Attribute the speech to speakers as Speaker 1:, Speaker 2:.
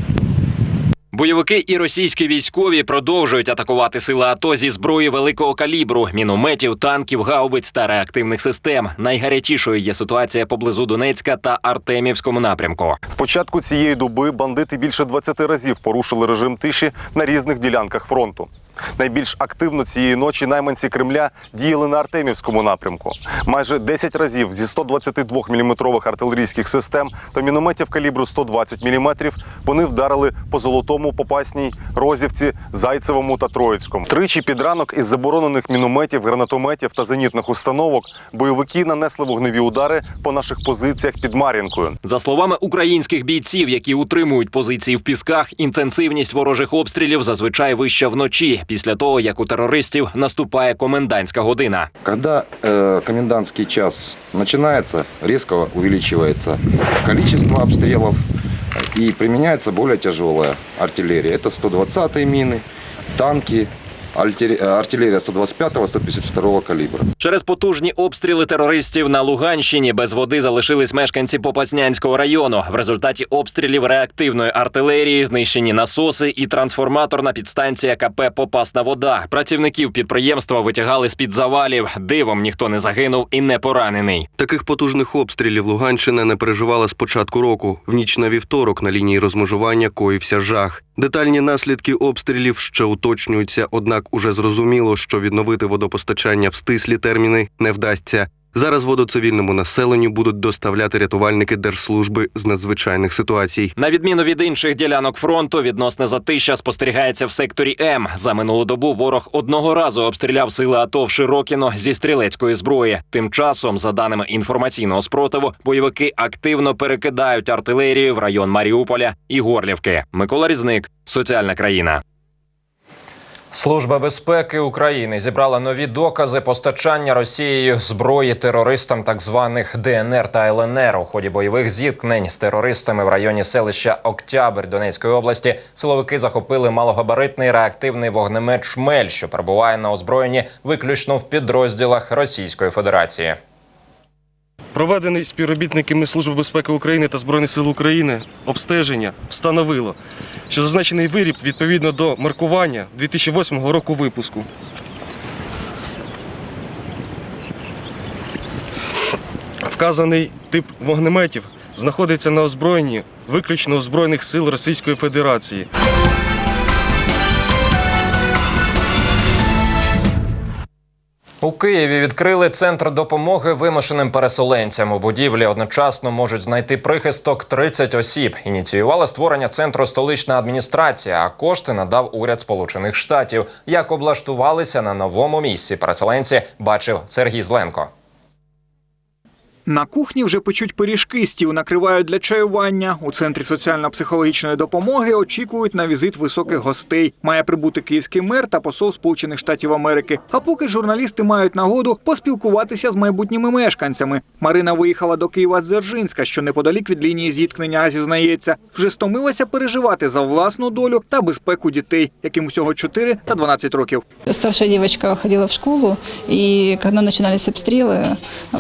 Speaker 1: Бойовики і російські військові продовжують атакувати сили АТО зі зброї великого калібру, мінометів, танків, гаубиць та реактивних систем. Найгарячішою є ситуація поблизу Донецька та Артемівському напрямку.
Speaker 2: Спочатку цієї доби бандити більше 20 разів порушили режим тиші на різних ділянках фронту. Найбільш активно цієї ночі найманці Кремля діяли на Артемівському напрямку. Майже 10 разів зі 122 мм артилерійських систем та мінометів калібру 120 мм вони вдарили по Золотому, Попасній, Розівці, Зайцевому та Троїцькому. Тричі під ранок із заборонених мінометів, гранатометів та зенітних установок бойовики нанесли вогневі удари по наших позиціях під Мар'їнкою.
Speaker 1: За словами українських бійців, які утримують позиції в пісках, інтенсивність ворожих обстрілів зазвичай вища вночі, після того, як у терористів наступає комендантська година.
Speaker 3: Коли е, комендантський час починається, різко збільшується кількість обстрілів і приміняється більш тяжела артилерія. Це 120-ті міни, танки, э, артиллерия 125-152 калибра.
Speaker 1: Через потужні обстріли терористів на Луганщині без води залишились мешканці Попаснянського району. В результаті обстрілів реактивної артилерії знищені насоси і трансформаторна підстанція КП Попасна вода. Працівників підприємства витягали з під завалів. Дивом ніхто не загинув і не поранений.
Speaker 4: Таких потужних обстрілів Луганщина не переживала з початку року. В ніч на вівторок на лінії розмежування коївся жах. Детальні наслідки обстрілів ще уточнюються, однак уже зрозуміло, що відновити водопостачання в стислі терміни не вдасться. Зараз воду цивільному населенню будуть доставляти рятувальники держслужби з надзвичайних ситуацій.
Speaker 1: На відміну від інших ділянок фронту, відносне затища спостерігається в секторі М. За минулу добу ворог одного разу обстріляв сили АТО в Широкіно зі стрілецької зброї. Тим часом, за даними інформаційного спротиву, бойовики активно перекидають артилерію в район Маріуполя і Горлівки. Микола Різник, соціальна країна. Служба безпеки України зібрала нові докази постачання Росією зброї терористам так званих ДНР та ЛНР у ході бойових зіткнень з терористами в районі селища Октябрь Донецької області. Силовики захопили малогабаритний реактивний вогнемет «Шмель», що перебуває на озброєнні виключно в підрозділах Російської Федерації.
Speaker 5: Проведений співробітниками Служби безпеки України та Збройних сил України обстеження встановило, що зазначений виріб відповідно до маркування 2008 року випуску. Вказаний тип вогнеметів знаходиться на озброєнні виключно у Збройних сил Російської Федерації.
Speaker 1: У Києві відкрили центр допомоги вимушеним переселенцям. У будівлі одночасно можуть знайти прихисток 30 осіб. Ініціювала створення центру столична адміністрація, а кошти надав уряд Сполучених Штатів. Як облаштувалися на новому місці переселенці, бачив Сергій Зленко.
Speaker 6: На кухні вже печуть пиріжки, стіл накривають для чаювання. У центрі соціально-психологічної допомоги очікують на візит високих гостей. Має прибути київський мер та посол Сполучених Штатів Америки. А поки журналісти мають нагоду поспілкуватися з майбутніми мешканцями. Марина виїхала до Києва з Дзержинська, що неподалік від лінії зіткнення, зізнається, вже стомилася переживати за власну долю та безпеку дітей, яким всього 4 та 12 років.
Speaker 7: Старшая девочка ходила в школу, и когда начинались обстрелы,